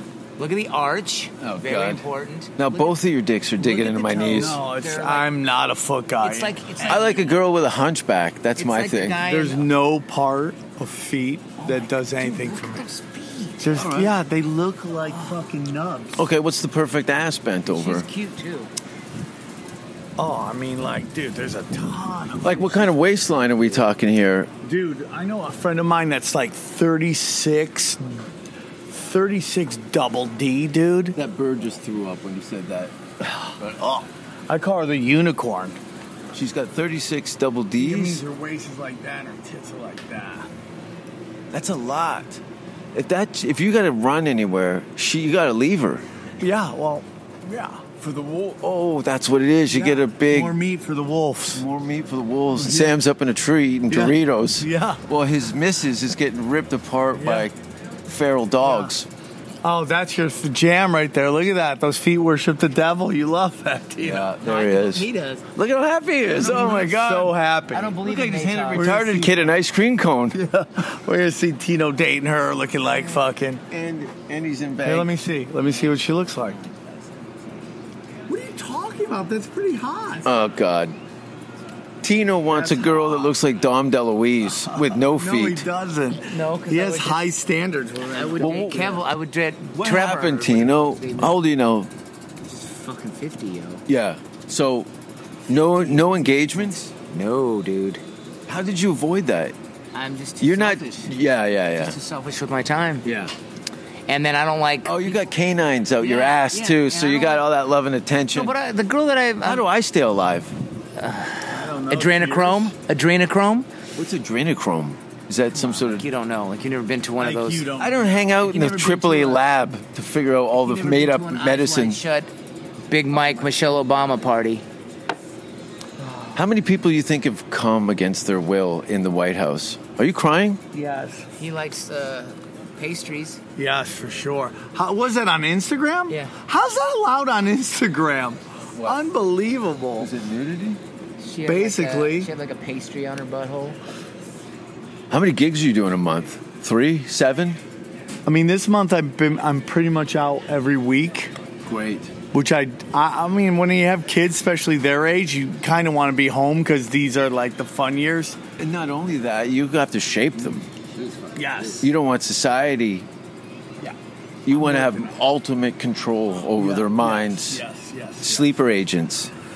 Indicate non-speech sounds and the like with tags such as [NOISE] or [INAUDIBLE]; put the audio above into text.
Look at the arch. Oh, Very God. important. Now Look both at- of your dicks are digging at into the my toes. knees. No, it's, They're like- I'm not a foot guy. It's like it's like, I like a girl with a hunchback. That's it's my like the thing. guy in- There's no part of feet that does anything for me. There's, Yeah, they look like fucking nubs. Okay, what's the perfect ass bent She's over? cute too. Oh, I mean, like, dude, there's a ton of. Like, what kind of waistline are we talking here? Dude, I know a friend of mine that's like 36, 36 double D, dude. That bird just threw up when you said that. Oh, I call her the unicorn. She's got 36 double It means D's. her waist is like that, and her tits are like that. That's a lot. If that, if you gotta run anywhere, she, you gotta leave her. Yeah, well, yeah. For the wolf. Oh, that's what it is. You get a big More more, meat for the wolves. meat for the wolves. And Sam's up in a tree eating Doritos. Yeah. Well, his missus is getting ripped apart by feral dogs. Oh, that's your f- jam right there. Look at that. Those feet worship the devil. You love that, dude. [LAUGHS] Yeah, there he is. He does. Look how happy he is. Oh my god. So happy. I don't believe Look in at his Nate hand Dogg. a We're gonna retarded see- kid an ice cream cone. We're gonna see Tino dating her, looking like fucking. And and he's in bed. Here, let me see. Let me see what she looks like. What are you talking about? That's pretty hot. Oh god. Tino wants a girl that looks like Dom DeLuise with [LAUGHS] no No, he feet. doesn't. No, 'cause he I has would- high I standards. Women. would Well, date what- Cavill. I would date What Trevor. happened, Tino? How old do you know? Fucking fifty, yo. Yeah. So no no engagements? No, dude. How did you avoid that? I'm just too You're not selfish. Yeah, yeah, yeah. Just too selfish with my time. Yeah. And then I don't like. Oh, you got canines out your Yeah, ass yeah, too, and so I you don't got like- all that love and No, attention. but I, the girl that I. How do I stay alive? I don't on those adrenochrome, adrenochrome. What's adrenochrome? Is that some sort of? You don't know, like you've never been to one Like of those. you don't. I don't hang out in the never been to AAA a- lab to figure out all the never been made to up an Eyes medicine. wide shut. Big Mike, Michelle Obama party. How many people you think have come against their will in the White House? Are you crying? Yes. He likes uh, pastries. Yes, for sure. How, was that on Instagram? Yeah. How's that allowed on Instagram? Unbelievable. it nudity? She had like a- Basically. she had like a pastry on her butthole. How many gigs are you doing a month? Three, seven? I mean, this month I've been I'm pretty much out every week, Great. which I I, I mean when you have kids, especially their age, you kind of want to be home because these are like the fun years. And not only that, you have to shape them. Yes. You don't want society. Yeah. You want to have ultimate control over their minds. Yes. Yes. Sleeper agents.